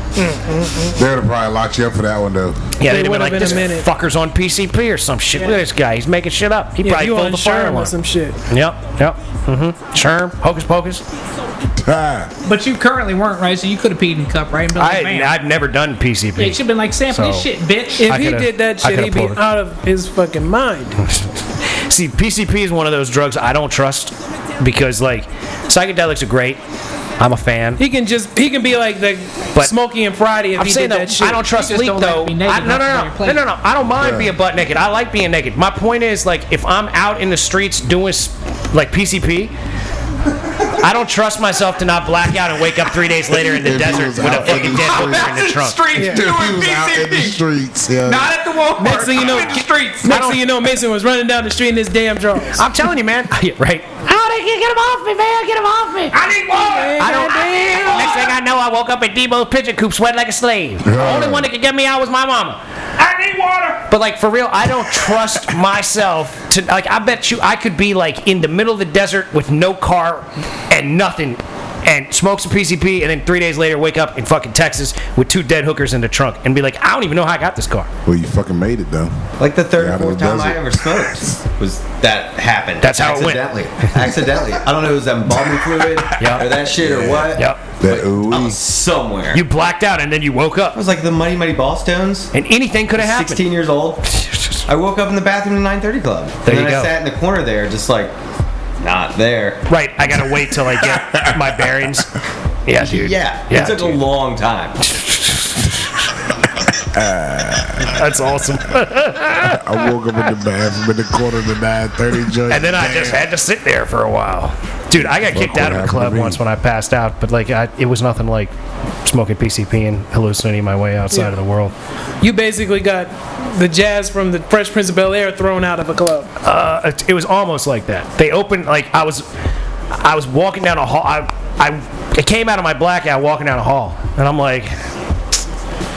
They would have probably locked you up for that one though. Yeah, They they'd have been would've like, been a this minute. fucker's on PCP or some shit. Look at this guy. He's making shit up. He Yeah, probably you pulled on the fire Sherm or alarm. some shit. Yep, yep. Mm-hmm. Sherm, hocus pocus. Ah, But you currently weren't, right? So you could have peed in the cup, right? And been like, I, man. I've never done Yeah, you should PCP. have been like, sample this So- shit, bitch. If I he could've- did that I shit, could've he'd be pulled it. out of his fucking mind. See, PCP is one of those drugs I don't trust because, like, psychedelics are great. I'm a fan. He can just he can be like the But- Smokey and Friday if I'm he saying did though, that shit. I don't trust You just Leap don't like though. being naked, I- no, no, that's why no, you're no, playing. no, no. I don't mind Yeah. being butt naked. I like being naked. My point is, like, if I'm out in the streets doing s- like PCP, I don't trust myself to not black out and wake up three days later in the If he desert was with a out in fucking the dead streets. hooker in the trunk. streets Dude, he was out in the streets. Yeah. at the Walmart. Next thing you know, next don't- thing you know, Mason was running down the street in his damn drawers. I'm telling you, man. Yeah, right. How did you get him off me, man? Get him off me. I need water. I don't. next thing I know, I woke up in Debo's pigeon coop, sweating like a slave. The only one that could get me out was my mama. I need water. But like for real, I don't trust myself to like. I bet you I could be like in the middle of the desert with no car and nothing, and smoke some PCP, and then three days later wake up in fucking Texas with two dead hookers in the trunk and be like, I don't even know how I got this car. Well, you fucking made it though. Like the third, Yeah, or out of fourth the time I desert. ever smoked was that happened. That's how it went. accidentally. Accidentally. I don't know if it was embalming fluid Yeah. or that shit or what. Yep. That ooh I was somewhere. You blacked out and then you woke I up, was like the Muddy Muddy Ballstones. and anything could have happened. 16 years old. I woke up in the bathroom in the 930 Club. There and then you I go. sat in the corner there, just like, not there. Right, I gotta wait till I get my bearings. Yeah, dude. Yeah. yeah it took dude. a long time. That's awesome. I woke up in the bathroom in the corner of the 930 joint. And then I just had to sit there for a while. Dude, I got kicked what out of a happened club to me. once when I passed out, but like I, it was nothing like smoking PCP and hallucinating my way outside Yeah. of the world. You basically got the jazz from the Fresh Prince of Bel Air thrown out of a club. Uh, it, it was almost like that. They opened like I was, I was walking down a hall. I, I, I came out of my blackout walking down a hall, and I'm like.